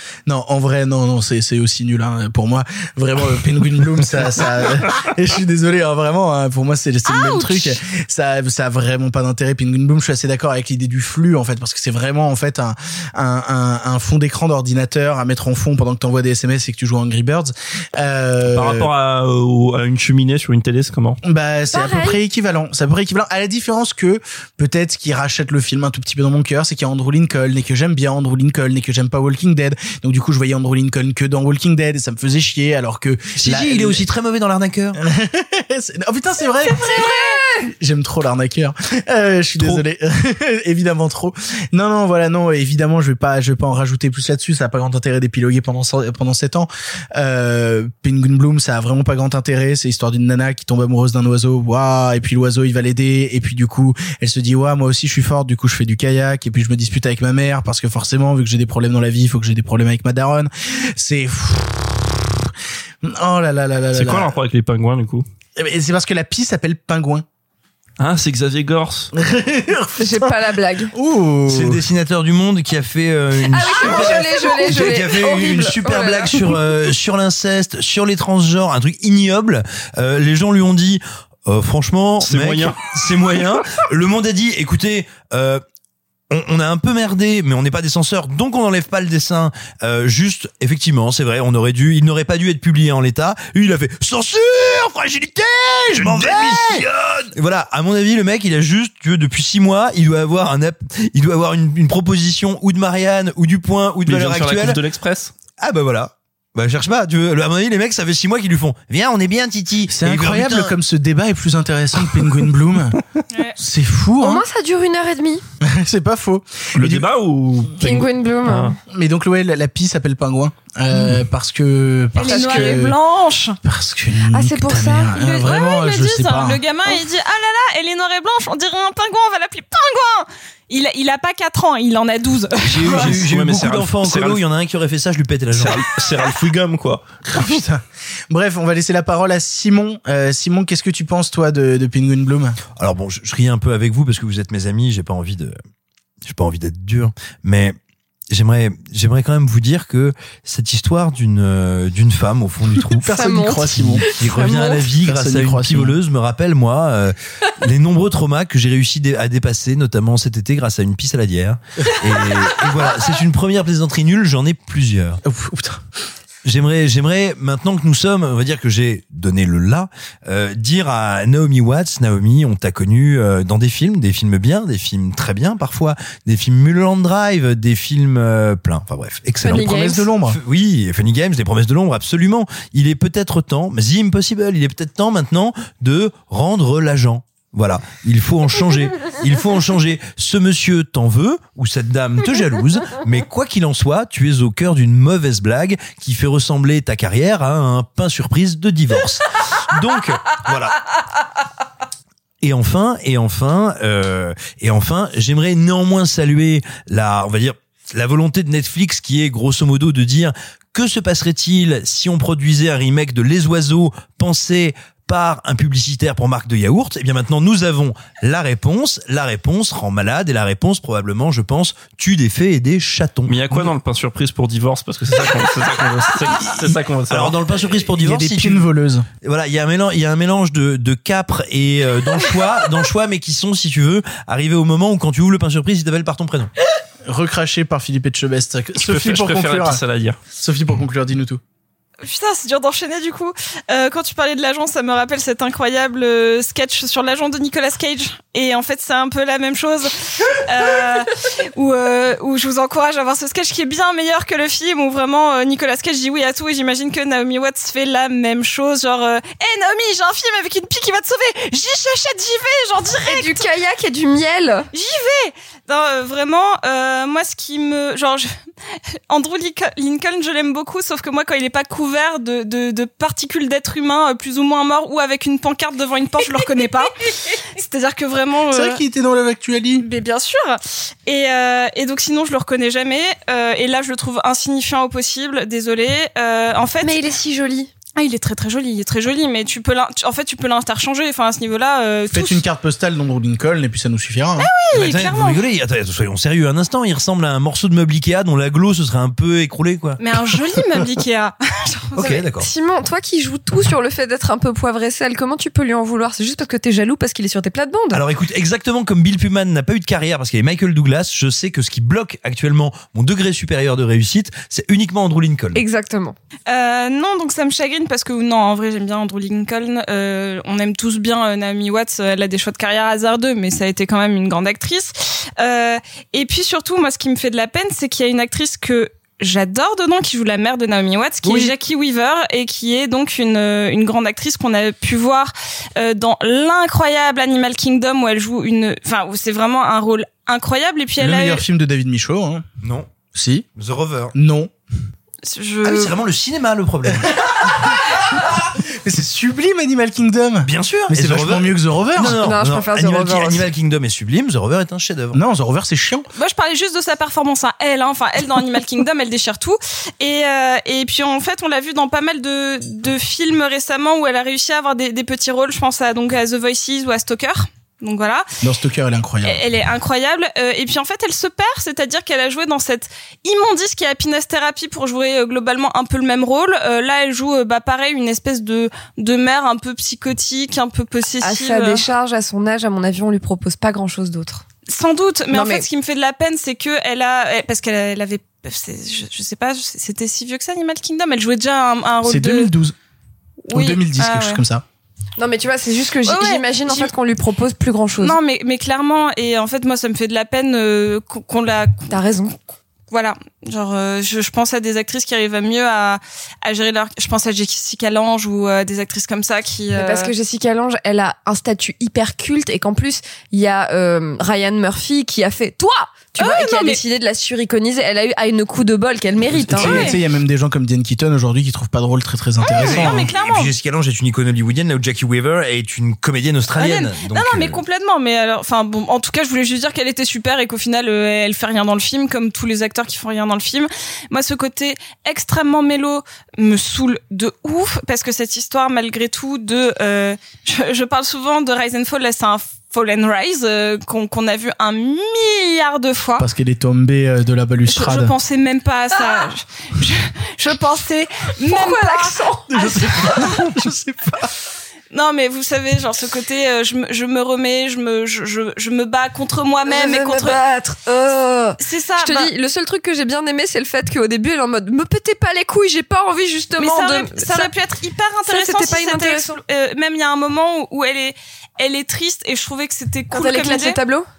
Non, en vrai, non, non, c'est c'est aussi nul hein, pour moi. Vraiment, euh, Penguin Bloom, ça, ça. et je suis désolé, hein, vraiment. hein, pour moi, c'est c'est le même truc. Ça, ça a vraiment pas d'intérêt. Penguin Bloom, je suis assez d'accord avec l'idée du flux en fait, parce que c'est vraiment en fait un un, un, un fond d'écran d'ordinateur à mettre en fond pendant que t'envoies des SMS et que tu joues à Angry Birds. Euh, Par rapport à, au- à une cheminée sur une télé, c'est comment? Bah, c'est à peu près équivalent. C'est à peu près équivalent. À la différence que, peut-être, ce qui rachète le film un tout petit peu dans mon cœur, c'est qu'il y a Andrew Lincoln et que j'aime bien Andrew Lincoln et que j'aime pas Walking Dead. Donc, du coup, je voyais Andrew Lincoln que dans Walking Dead et ça me faisait chier alors que. Si, la- si, il est aussi très mauvais dans l'arnaqueur. C'est- oh putain, c'est vrai! J'aime trop l'arnaqueur. Euh, je suis désolé. évidemment trop. Non, non, voilà, non, évidemment, je vais pas, je vais pas en rajouter plus là-dessus. Ça a pas grand intérêt d'épiloguer pendant, pendant sept ans. Euh, Penguin Bloom, ça a vraiment pas grand intérêt. C'est l'histoire d'une nana qui tombe amoureuse d'un oiseau. Waouh. Et puis l'oiseau, il va l'aider. Et puis du coup, elle se dit, waouh, moi aussi, je suis forte. Du coup, je fais du kayak. Et puis je me dispute avec ma mère parce que forcément, vu que j'ai des problèmes dans la vie, il faut que j'ai des problèmes avec ma daronne. C'est, oh là là là là C'est quoi le rapport avec les pingouins du coup Eh ben, C'est parce que la pie s'appelle pingouin. Ah, c'est Xavier Gors. J'ai pas la blague. C'est le dessinateur du monde qui a fait euh, une Ah oui, c'est bon, je l'ai, je l'ai, je l'ai. qui a fait Horrible. une super Oh blague sur euh, sur l'inceste, sur les transgenres, un truc ignoble. Euh, les gens lui ont dit euh, franchement, C'est moyen. C'est moyen. Le monde a dit écoutez, euh, on, on a un peu merdé, mais on n'est pas des censeurs, donc on n'enlève pas le dessin. Euh, juste, effectivement, c'est vrai, on aurait dû, il n'aurait pas dû être publié en l'état. Il a fait censure, fragilité, je m'en vais. Et voilà, à mon avis, le mec, il a juste, tu veux, depuis six mois, il doit avoir un, app- il doit avoir une, une proposition ou de Marianne, ou du Point, ou de Il vient valeur sur la actuelle. de l'Express. Ah bah voilà. Bah cherche pas, tu veux. À mon avis, les mecs, ça fait six mois qu'ils lui font. Viens, on est bien, Titi. C'est Et incroyable Putain. comme ce débat est plus intéressant que Penguin Bloom. C'est fou, Au hein moins ça dure une heure et demie. C'est pas faux. Le du- débat ou Penguin Bloom. Ah. Mais donc ouais, la, la pie s'appelle pingouin euh, parce que parce elle est noire que et blanche parce que Ah, c'est pour ça. mère, euh, le- vraiment, ouais, je le sais pas. Le gamin, il dit Ah là là, elle est noire et blanche, on dirait un pingouin, on va l'appeler pingouin. Il a, il a pas 4 ans, il en a 12. J'ai eu, j'ai eu- j'ai eu Ouais, beaucoup d'enfants en c'est colo, il y en a un qui aurait fait ça, je lui pétais la jambe. C'est Ralph Wiggum, quoi. Oh, putain. Bref, on va laisser la parole à Simon. Euh, Simon, qu'est-ce que tu penses toi de, de Penguin Bloom? Alors bon, je, je ris un peu avec vous parce que vous êtes mes amis, j'ai pas envie de, j'ai pas envie d'être dur, mais j'aimerais, j'aimerais quand même vous dire que cette histoire d'une, euh, d'une femme au fond du trou. Personne n'y croit, Simon. qui revient à la vie grâce à une pivoleuse me rappelle moi euh, les nombreux traumas que j'ai réussi à dépasser notamment cet été grâce à une pisse saladière et, et voilà c'est une première plaisanterie nulle j'en ai plusieurs Oh, putain. J'aimerais, j'aimerais maintenant que nous sommes, on va dire que j'ai donné le là, euh, dire à Naomi Watts, Naomi, on t'a connu euh, dans des films, des films bien, des films très bien parfois, des films Mulholland Drive, des films euh, pleins. Enfin bref, excellent. Funny Promesse Games. de l'ombre. F- Oui, Funny Games, des promesses de l'ombre, absolument. Il est peut-être temps, mais The Impossible, il est peut-être temps maintenant de rendre l'agent. Voilà, il faut en changer. Il faut en changer. Ce monsieur t'en veut ou cette dame te jalouse, mais quoi qu'il en soit, tu es au cœur d'une mauvaise blague qui fait ressembler ta carrière à un pain surprise de divorce. Donc voilà. Et enfin, et enfin, euh, et enfin, j'aimerais néanmoins saluer la, on va dire, la volonté de Netflix qui est grosso modo de dire que se passerait-il si on produisait un remake de Les Oiseaux pensé par un publicitaire pour marque de yaourt Eh bien maintenant nous avons la réponse. La réponse rend malade et la réponse probablement, je pense, tue des fées et des chatons. Mais il y a quoi dans le pain surprise pour divorce? Parce que c'est ça qu'on c'est ça qu'on veut- c'est ça- c'est ça qu'on veut savoir. Alors dans le pain surprise pour Il y a divorce, des si tu- pines voleuses. voilà, il y a un mélange, il y a un mélange de, de capre et euh, d'anchois, d'anchois, mais qui sont, si tu veux, arrivés au moment où quand tu ouvres le pain surprise, ils t'appellent par ton prénom. Recraché par Philippe Etchebest. Sophie préfère, je pour préfère la conclure. Sophie pour conclure, dis-nous tout. Putain, c'est dur d'enchaîner du coup. Euh, quand tu parlais de l'agent, ça me rappelle cet incroyable euh, sketch sur l'agent de Nicolas Cage. Et en fait, c'est un peu la même chose. Euh, où, euh, où je vous encourage à voir ce sketch qui est bien meilleur que le film. Où vraiment euh, Nicolas Cage dit oui à tout. Et j'imagine que Naomi Watts fait la même chose. Genre, euh, hey Naomi, j'ai un film avec une pie qui va te sauver. J'y j'achète, j'y vais, genre direct. Et du kayak et du miel. J'y vais. Non, euh, vraiment, euh, moi, ce qui me, genre, je- Andrew Lincoln, Lincoln, je l'aime beaucoup, sauf que moi, quand il est pas couvert de, de, de particules d'êtres humains euh, plus ou moins morts ou avec une pancarte devant une porte, je le reconnais pas. C'est-à-dire que vraiment. C'est euh, vrai qu'il était dans Love Actually. mais bien sûr. Et, euh, et donc sinon je le reconnais jamais. Euh, et là je le trouve insignifiant au possible. Désolé. Euh, en fait. Mais il est si joli. Ah, il est très très joli. Il est très joli. Mais tu peux en fait tu peux l'interchanger. Enfin à ce niveau-là. Euh, Faites tous. une carte postale d'Andrew Lincoln et puis ça nous suffira. hein. Oui, Mais attendez, clairement. vous rigolez Attends, soyons sérieux un instant. Il ressemble à un morceau de meuble Ikea dont la glo se serait un peu écroulée, quoi. Mais un joli meuble Ikea. Ok, d'accord. Simon, toi qui joues tout sur le fait d'être un peu poivre et sel, comment tu peux lui en vouloir? C'est juste parce que t'es jaloux parce qu'il est sur tes plates-bandes. Alors écoute, exactement comme Bill Pullman n'a pas eu de carrière parce qu'il y avait Michael Douglas, je sais que ce qui bloque actuellement mon degré supérieur de réussite, c'est uniquement Andrew Lincoln. Exactement. Euh, non, donc ça me chagrine parce que non, en vrai, j'aime bien Andrew Lincoln. Euh, on aime tous bien euh, Naomi Watts. Elle a des choix de carrière hasardeux, mais ça a été quand même une grande actrice. Euh, et puis surtout, moi, ce qui me fait de la peine, c'est qu'il y a une actrice que j'adore dedans qui joue la mère de Naomi Watts, qui Oui. est Jackie Weaver et qui est donc une une grande actrice qu'on a pu voir dans l'incroyable Animal Kingdom où elle joue une, enfin, où c'est vraiment un rôle incroyable. Et puis Le elle a meilleur eu- film de David Michaud. Hein. Non. Si. The Rover. Non. je... Ah oui, c'est vraiment le cinéma le problème. Mais c'est sublime Animal Kingdom. Bien sûr. Mais c'est The vachement Rover- mieux que The Rover. Non, non, Non, je non, préfère The Animal, Rover. Animal Kingdom est sublime, The Rover est un chef-d'œuvre. Non, The Rover c'est chiant. Moi, je parlais juste de sa performance à elle. Hein. Enfin, elle dans Animal Kingdom, elle déchire tout. Et euh, et puis en fait, on l'a vu dans pas mal de de films récemment où elle a réussi à avoir des, des petits rôles. Je pense à donc à The Voices ou à Stalker. Donc voilà, Dans Stalker, elle est incroyable. elle est incroyable. Euh, et puis en fait, elle se perd, c'est-à-dire qu'elle a joué dans cette immondice qui est Happiness Therapy pour jouer euh, globalement un peu le même rôle. Euh, là, elle joue, euh, bah pareil, une espèce de de mère un peu psychotique, un peu possessive. À sa décharge, à son âge, à mon avis, on lui propose pas grand-chose d'autre. Sans doute, mais Non, en mais- fait, ce qui me fait de la peine, c'est que elle a, parce qu'elle elle avait, je, je sais pas, c'était si vieux que ça, Animal Kingdom. Elle jouait déjà un, un rôle C'est de. 2012. Oui. Ou 2010, Ah, quelque ouais. chose comme ça. Non, mais tu vois, c'est juste que Ouais, j'imagine en fait qu'on lui propose plus grand-chose. Non, mais mais clairement, et en fait, moi, ça me fait de la peine euh, qu'on la. T'as raison. Voilà, genre, euh, je, je pense à des actrices qui arrivent à mieux à, à gérer leur. Je pense à Jessica Lange ou euh, des actrices comme ça qui. Mais euh, Parce que Jessica Lange, elle a un statut hyper culte et qu'en plus, il y a euh, Ryan Murphy qui a fait toi, tu Ah vois, ouais, et qui non, a mais- décidé de la suriconiser. Elle a eu à une coup de bol qu'elle mérite. Hein. tu sais, il y a même des gens comme Diane Keaton aujourd'hui qui trouvent pas de rôle très très intéressant. non, mais hein. clairement. Et puis Jessica Lange est une icône hollywoodienne, là où Jackie Weaver est une comédienne australienne. Donc, non, non, mais euh, complètement. Mais alors, enfin, bon, en tout cas, je voulais juste dire qu'elle était super et qu'au final, euh, elle fait rien dans le film, comme tous les acteurs qui font rien dans le film. Moi, ce côté extrêmement mélo me saoule de ouf parce que cette histoire, malgré tout, de, euh, je, je parle souvent de Rise and Fall. Là, c'est un Fall and Rise euh, qu'on qu'on a vu un milliard de fois. Parce qu'elle est tombée euh, de la balustrade. je pensais même pas à ça. Je, je, je pensais même Pourquoi pas. l'accent Je sais pas. je sais pas. Non, mais vous savez, genre ce côté, euh, je, me, je me remets, je me, je, je, je me bats contre moi-même et veux me contre. battre. Oh. C'est ça. Je te bah- dis, le seul truc que j'ai bien aimé, c'est le fait qu'au début, elle est en mode, me pétez pas les couilles, j'ai pas envie justement Mais ça de. aurait, ça aurait pu être hyper intéressant. si pas explo- euh, même il y a un moment où, où elle est, elle est triste et je trouvais que c'était Quand cool elle comme éclate idée. les tableaux